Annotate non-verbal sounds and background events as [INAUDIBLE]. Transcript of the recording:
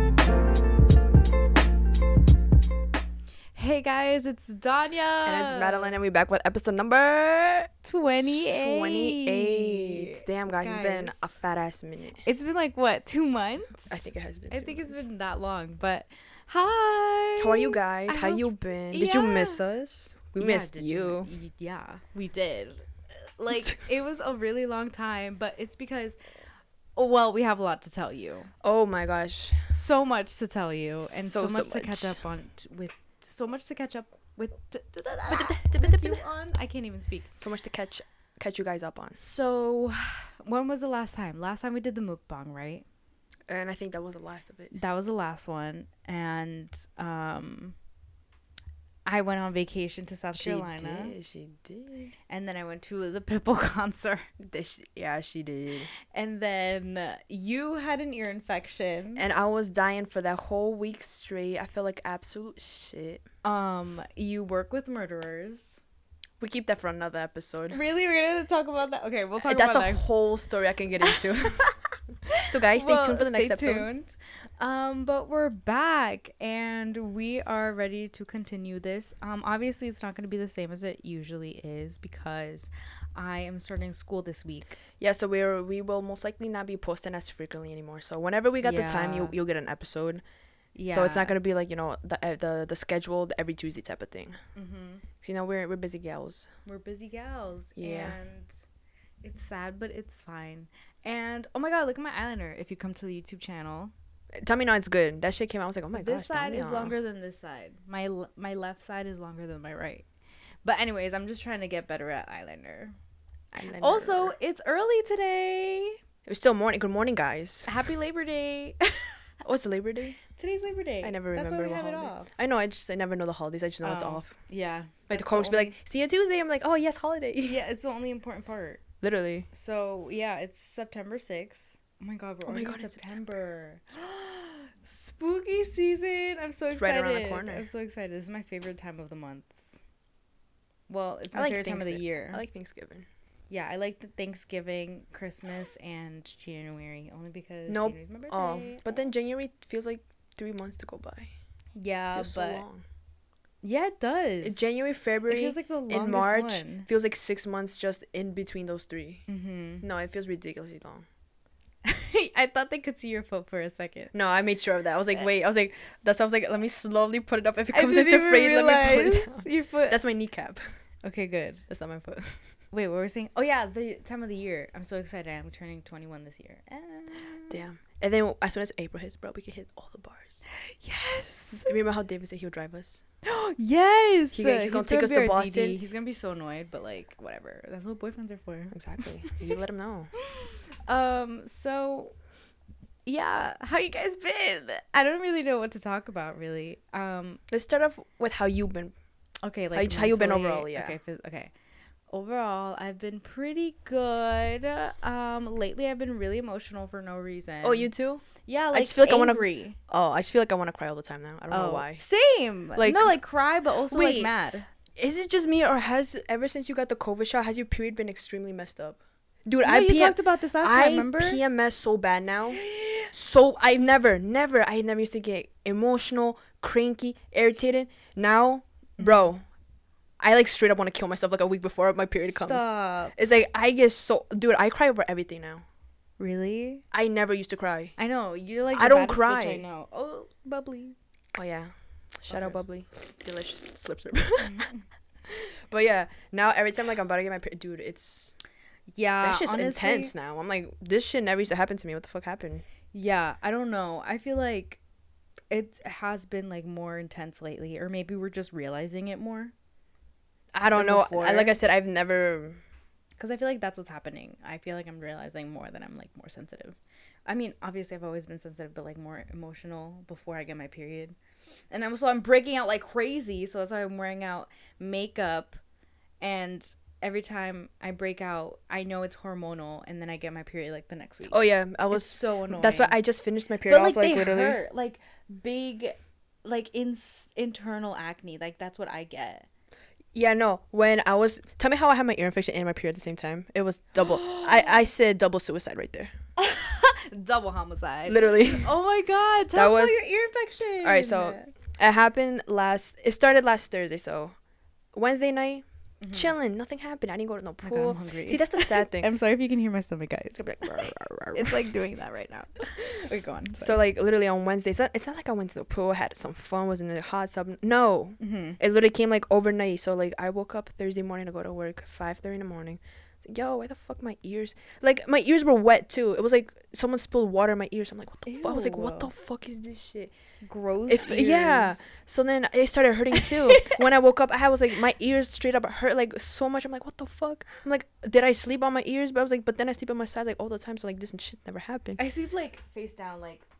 Hey guys, it's Danya. And it's Madeline, and we're back with episode number 28. 28. Damn, guys, it's been Guys. a fat ass minute. It's been like what, two months? I think it has been. I two think it's months. been that long, but hi. How are you guys? I How hope- you been? Did you Yeah. miss us? We Yeah, missed did you. y- Yeah, we [LAUGHS] did. Like, it was a really long time, but it's because, well, we have a lot to tell you. Oh my gosh. So much to tell you, and So, so, so much, to much. catch up on t- with. So much to catch up with. with you So on. I can't even speak. much to catch catch you guys up on. So, when was the last time? Last time we did the mukbang, right? And I think that was the last of it. That was the last one, and um, I went on vacation to South Carolina, She did. She did. and then I went to the [LAUGHS] Pitbull concert, Did she- yeah, she did. and then uh, you had an ear infection. And I was dying for that whole week straight. I feel like absolute shit. Um, you work with murderers. We keep that for another episode. Really, we're gonna talk about that? Okay, we'll talk That's a about that. whole story I can get [LAUGHS] into. so guys, stay Well, tuned for the next stay episode. tuned. Um, but we're back and we are ready to continue this. Um, obviously, it's not going to be the same as it usually is because I am starting school this week. Yeah, so we're we will most likely not be posting as frequently anymore. So whenever we got the time, you Yeah. you'll get an episode. Yeah. So it's not gonna be like you know the uh, the the scheduled every Tuesday type of thing. Mm-hmm. So, you know we're we're busy gals. We're busy gals. Yeah. And it's sad, but it's fine. And oh my god, look at my eyeliner. If you come to the YouTube channel, Tell me now it's good. That shit came out. I was like, oh my this gosh. side is Danya. longer than this side. My l- my left side is longer than my right. But anyways, I'm just trying to get better at eyeliner. Eyeliner. Also, it's early today. it was still morning. Good morning, guys. Happy Labor Day. What's the Labor Day? [LAUGHS] Today's Labor Day. I never That's remember why we what have it holiday. off. I know. I just I never know the holidays. I just know it's Um, off. Yeah. Like That's the coach be only- like, see you Tuesday. I'm like, oh yes, holiday. [LAUGHS] Yeah, it's the only important part. Literally. So yeah, it's September 6th. Oh my god, we're Oh my already God, in it's September. [GASPS] Spooky season. I'm so It's right excited. around the corner. I'm so excited. This is my favorite time of the month. Well, it's I my like favorite time of the Thanksgiving. year. I like Thanksgiving. yeah, I like the Thanksgiving, Christmas, and January only because Nope. January's my Oh, birthday. but then January feels like three months to go by. yeah, Uh, but feels so long. yeah, it does. January, it February, feels like the longest in March one. feels like six months just in between those three. Mm-hmm. No, it feels ridiculously long. I thought they could see your foot for a second. No, I made sure of that. I was like, wait. I was like, that's. why I was like, let me slowly put it up. If it I comes didn't into even frame, let me put it down. [LAUGHS] realize [LAUGHS] your foot. That's my kneecap. okay, good. That's not [LAUGHS] my foot. Wait, what were we saying? Oh yeah, the time of the year. I'm so excited. I'm turning 21 this year. Ah. Damn. And then as soon as April hits, bro, we can hit all the bars. Yes. Remember how David said he'll drive us? [GASPS] yes. He- he's gonna take us be to our DD. Boston. He's gonna be so annoyed, but like whatever. That's what boyfriends are for. Exactly. [LAUGHS] you let him know. Um. So, yeah. How you guys been? I don't really know what to talk about really. Um. Let's start off with how you've been. Okay, How like you- how you been mentally- overall, yeah. Okay, phys- okay. Overall, I've been pretty good. Um, lately I've been really emotional for no reason. Oh, you too? Yeah, like I just feel like I wanna- angry. Oh, I just feel like I want to cry all the time now. I don't oh, know why. Same. Like- Like no, like cry, but also Wait. like mad. Is it just me, or has ever since you got the COVID shot, has your period been extremely messed up? Dude, Yeah, I you PM- talked about this last time. I remember? PMS so bad now. So I never, never, I never used to get emotional, cranky, irritated. Now, bro, I like straight up want to kill myself like a week before my period comes. Stop. It's like I get so, dude, I cry over everything now. Really? I never used to cry. I know you're like. I the don't baddest bitch cry. I know. Oh, bubbly. Oh yeah. Shout out Okay. Mm-hmm. bubbly. Delicious slip slip. [LAUGHS] but yeah, now every time like I'm about to get my period, dude, it's Yeah, that's just Uh, honestly, intense now. I'm like, this shit never used to happen to me. What the fuck happened? Yeah, I don't know. I feel like it has been like more intense lately, or maybe we're just realizing it more. I don't Than know. I, before? like I said, I've never. Because I feel like that's what's happening. I feel like I'm realizing more that I'm like more sensitive. I mean, obviously, I've always been sensitive, but like more emotional before I get my period. And I'm so I'm breaking out like crazy. So that's why I'm wearing out makeup. And every time I break out, I know it's hormonal. And then I get my period like the next week. Oh yeah, I it's was. so annoying. That's why I just finished my period But like off like they literally. hurt, like big, like in- internal acne. Like that's what I get. Yeah, no. When I was, tell me how I had my ear infection and my period at the same time. It was double. [GASPS] I I said double suicide right there. Double homicide. Literally. Oh my god! That Tell us was- about your ear infection. All right, so It happened last. It started last Thursday, so Wednesday night, chilling. Nothing happened. I didn't go to no Mm-hmm. Oh my God, I'm pool. hungry. See, that's the sad thing. [LAUGHS] I'm sorry if you can hear my stomach, guys. It's gonna be like, "Rah, rah, rah, [LAUGHS] rah." It's like doing that right [LAUGHS] now. okay, go on. so like literally on Wednesday. It's not, it's not like I went to the pool, had some fun, was in the hot tub. No, hmm it literally came like overnight. So like I woke up Thursday morning to go to work, five thirty in the morning. It's like, Yo, why the fuck my ears? Like my ears were wet too. It was like someone spilled water in my ears. I'm like, what the fuck? I was like, what the Ew. fuck is this shit? gross. If- yeah. ears. So then it started hurting [LAUGHS] too. when I woke up, I had- was like my ears straight up hurt like so much. I'm like, what the fuck? I'm like, did I sleep on my ears? But I was like, but then I sleep on my sides like all the time. So like this shit never happened. I sleep like face down, like